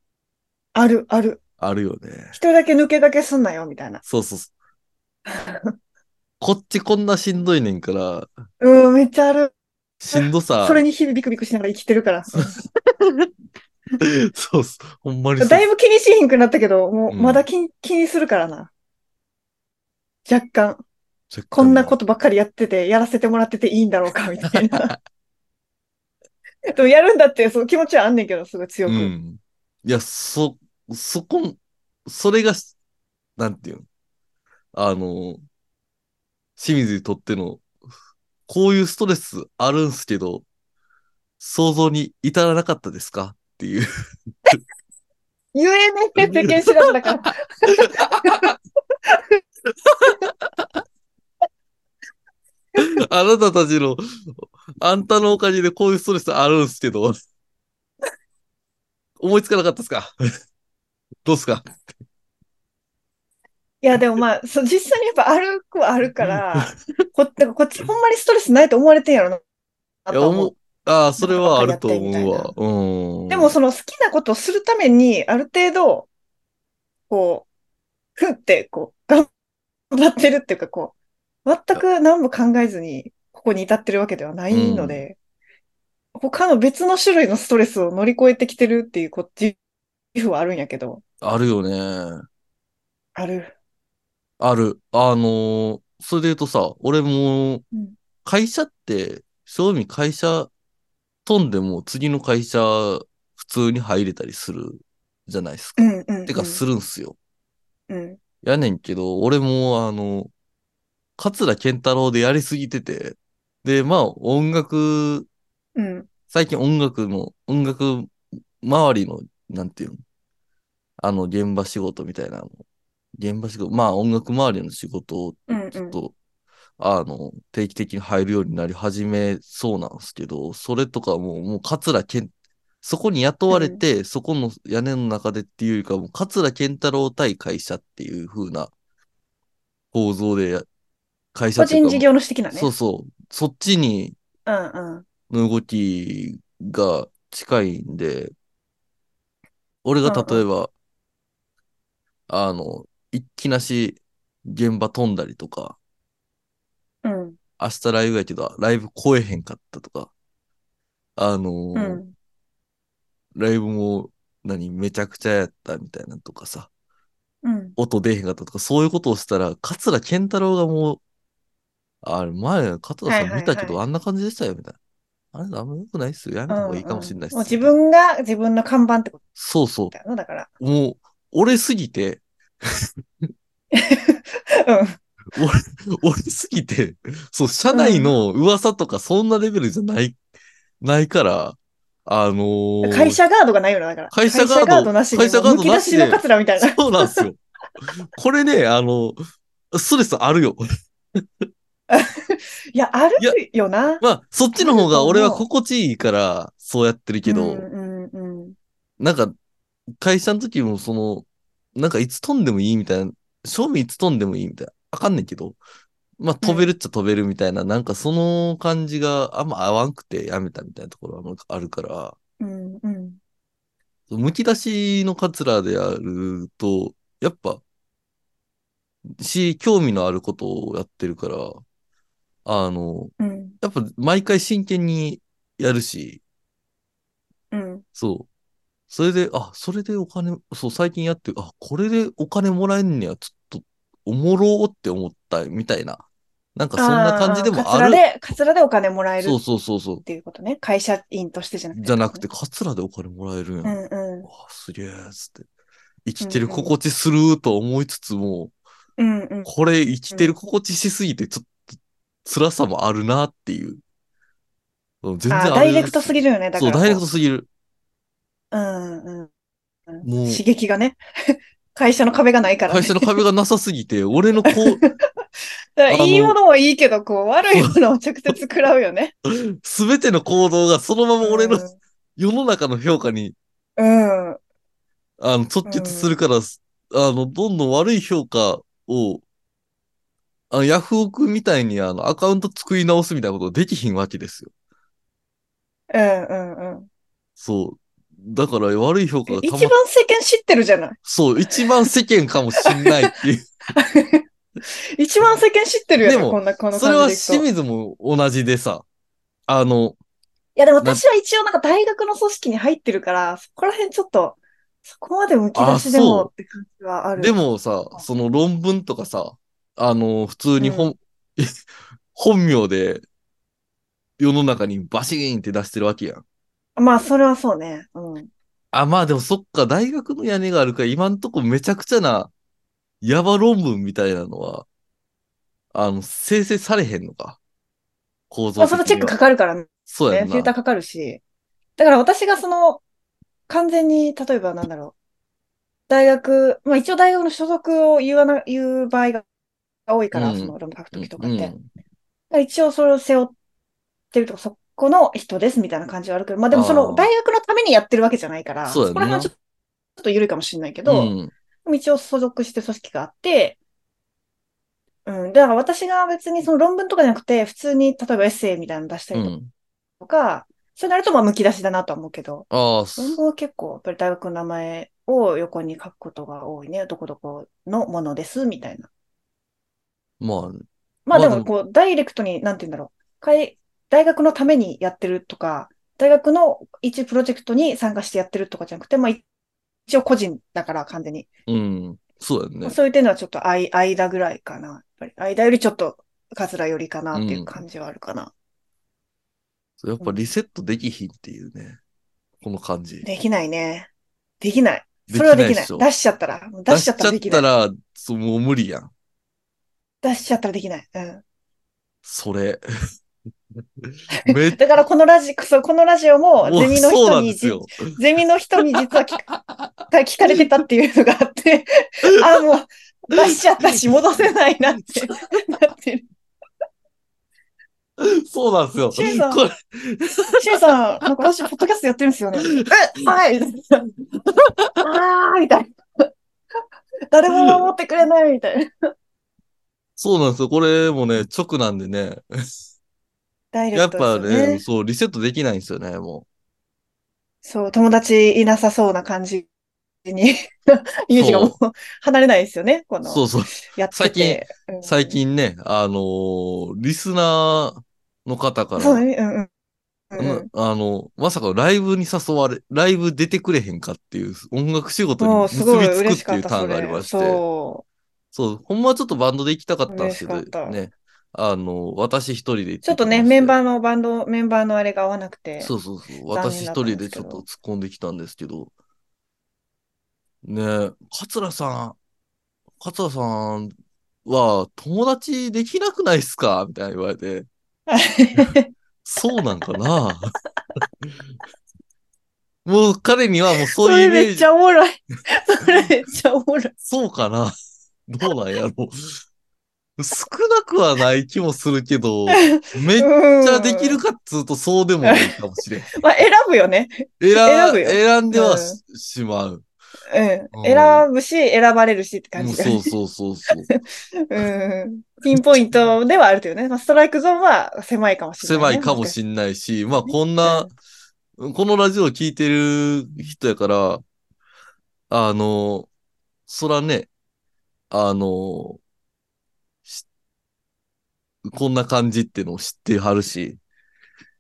ある、ある。あるよね。一人だけ抜け駆けすんなよ、みたいな。そうそうそう。 こっちこんなしんどいねんから、うん、めっちゃある。しんどさ。それに日々ビクビクしながら生きてるか ら。そうそう。ほんまにうそんう。だいぶ気にしへんくなったけど、もううんまだ気に,、気にするからな。若干、若干こんなことばっかりやってて、やらせてもらってていいんだろうか、みたいな。でもやるんだって、そう気持ちはあんねんけど、すごい強うく。ん。いや、そ、そこん、それがし、なんていうのあの、清水にとっての、こういうストレスあるんすけど、想像に至らなかったですかっていう。 言えねえ、世間知らず だから。あなたたちの、あんたのおかげでこういうストレスあるんすけど、 思いつかなかったですか どうっすかいや、でもまあ、そう実際にやっぱあるくはあるから、こだからこっちほんまにストレスないと思われてんやろな。いや、思う。ああ、それはあるとなん思うかばっかりやっわ。うん。でもその好きなことをするために、ある程度、こう、ふんって、こう、頑張ってるっていうか、こう、全く何も考えずに、ここに至ってるわけではないので、他の別の種類のストレスを乗り越えてきてるっていう、こっち、自負はあるんやけど、あるよね。ある。ある。あのーそれで言うとさ、俺もうん、会社って、正味会社飛んでも次の会社普通に入れたりするじゃないですうか。んうん、うん。てか、するんすよ。うん。やねんけど、俺もあの、桂健太郎でやりすぎてて、で、まあ音楽、うん。最近音楽の、音楽周りの、なんていうの、あの、現場仕事みたいなの、現場仕事、まあ音楽周りの仕事をうんうんちょっと、あの、定期的に入るようになり始めそうなんですけど、それとかもう、もう桂健、そこに雇われて、そこの屋根の中でっていうよりかはもう、桂健太郎対会社っていう風な構造でや、会社個っていう人か事業主的なね。そうそう、そっちにうんうん。の動きが近いんで、俺が例えば、あの、一気なし現場飛んだりとか、うん。明日ライブやけど、ライブ来えへんかったとか、あのーうん。ライブも、何、めちゃくちゃやったみたいなのとかさ、うん。音出えへんかったとか、そういうことをしたら、桂健太郎がもう、あれ、前、桂さん見たけはいはいど、あんな感じでしたよ、みたいな。あれ、あんま良くないっすよ。やめた方がいいかもしれないっすもうよ。自分が自分の看板ってことそうそう。だよな、だから。もう、折れすぎて、 うん。折れすぎて、そう、社内の噂とかそんなレベルじゃない、ないから、あのー会社ガードがないよな、だから。会社ガードなしに、会社ガードむき出しなのしでカツラみた いな。そうなんですよ。これね、あの、ストレスあるよ。いや、あるよな。まあ、そっちの方が俺は心地いいから、そうやってるけど、うんうんうん。なんか、会社の時もその、なんかいつ飛んでもいいみたいな、正味いつ飛んでもいいみたいな、あかんねんけど、まあ飛べるっちゃ飛べるみたいな、なんかその感じがあんま合わんくてやめたみたいなところはあるから、うんうん。むき出しのカツラでやると、やっぱ、し、興味のあることをやってるから、あの、うんやっぱ毎回真剣にやるし、うん。そう。それで、あ、それでお金、そう、最近やって、あ、これでお金もらえんねや、ちょっと、おもろーって思ったみたいななんかそんな感じでもあカツラる。で、カツラでお金もらえるそうっそうそうそう。ていうことね。会社員としてじゃなくて。じゃなくて、。カツラでお金もらえるんや。うんんうわあすげえ、つって。生きてる心地するとは思いつつも、ん。うんうん。これ生きてる心地しすぎて、ちょっと辛さもあるなっていう。うん全然ああーるダイレクトすぎるよね。だかそう、らこう。ダイレクトすぎる。うんうんうん。もう刺激がね。 会社の壁がないから、ね。会社の壁がなさすぎて、俺のこう、 だからあのいいものはいいけど、こう、悪いものを直接食らう よね。すべての行動がそのまま俺のうん世の中の評価に、うん。あの、直結するから、あの、どんどん悪い評価を、あのヤフオクみたいにあの、アカウント作り直すみたいなことできひんわけですよ。うんうんうん。そう。だから悪い評価が一たま番、世間知ってるじゃない。そう、一番世間かもしんないって いう。一番世間知ってるよね、でもこんな、このそれ感はじでいくと。清水も同じでさ、あの、いやでも私は一応なんか大学の組織に入ってるから、そこら辺ちょっと、そこまでむき出しであもそうって感じはある。で、もさ、その論文とかさ、あの、普通に本、 本名で世の中にバシーンって出してるわけやん。まあそれはそうね。うん。あ、まあでもそっか、大学の屋根があるから、今んとこめちゃくちゃな、ヤバ論文みたいなのは、あの、生成されへんのか。構造まあ的そには。のチェックかかるからね。そうやんフィルタな。ーかかるし。だから私がその、完全に、例えばなんだろう。大学、まあ一応大学の所属を言わな、言う場合が多いから、うんその論文書くときとかうっんて。だから一応それを背負ってるとか、そこの人ですみたいな感じはあるけど、まあでもそあのー大学のためにやってるわけじゃないから、そうやんなこら辺はちょっとちょっと緩いかもしれないけうど、ん。うん。でも一応所属して組織があって、うん、だから私が別にその論文とかじゃなくて、普通に例えばエッセイみたいなの出したうりん。とか、そうなるとまあ剥き出しだなとは思うけど、ああ、論そ文は結構やっぱり大学の名前を横に書くことが多いね、どこどこのものですみたいな。まあ、まあまであもこう、ダイレクトに、なんて言うんだろう、かい大学のためにやってるとか、大学の一プロジェクトに参加してやってるとかじゃなくて、まあ一応個人だから完全に。うん。そうやんね。そういう点ではちょっとあい間ぐらいかな。やっぱり間よりちょっとカツラよりかなっていう感じはあるかな。やっぱリセットできひんっていうね。この感じ。できないね。できない。できそないれはできなっい。しょ出しちゃったら、出しちゃったらできない。ら、そうもう無理やん。出しちゃったらできない。うん。それ。 めっちだからこのラジ、そうこのラジオ もゃ、ゼミのそうな人んにでじす、よ。ゼミの人に実は聞か聞かれてたっていうのが あって、あ、もう出しちゃったし戻せないなってなってる。 そうなんですよ。シュウさんこれシュウさん、なんか私、ポッドキャストやってるんですよね。え、はい。あーみたいな。誰も守ってくれないみたいな。そうなんですよ。これもね、直なんでね。ダイレやっクトぱですよね、ね。そう、リセットできないんですよね、もそう、友達いなさそうな感じに、イメージがもう離れないですよね。こう。の、そうそう。やってて。うん最。近ね、あのーリスナーの方から、そうね、うんうんうんうん。あの、まさかライブに誘われ、ライブ出てくれへんかっていう、音楽仕事にもう結すごびいつく嬉っしてかいっうた、ターそンがありまれ。して、そそう、ほんまはちょっとバンドで行きたかったんですけ嬉しかど、ったね、あの、私一人で行っう。てちょっときね、ましてメンバーのバンド、メンバーのあれが合わなく て。そうそうそう。残私念一だったん人ですでけちょどっと突っ込んできたんですけど。ねえ、桂さん、桂さんは友達できなくないっすかみたいな言われて、そうなんかなもう彼にはもうそそういうれイメーめっジち、ゃおもろい。それ めっちゃおもろい。そうかなどうなんやろ少なくはない気もするけど、めっちゃできるかっつうとそうでもないかもしれん。うん。まあ、選ぶよね。選 選ぶよ選んではし,、うまう。う。うんん選ぶし、選ばれるしって感もうじが。そうそうそうそう。うん。ピンポイントではあるけどね。まあ、ストライクゾーンは狭いかもしれな狭い、ね。いかもれしんないし、まあこんな、このラジオを聞いてる人やから、あの、そらね、あの、しこんな感じっていうのを知ってはるし、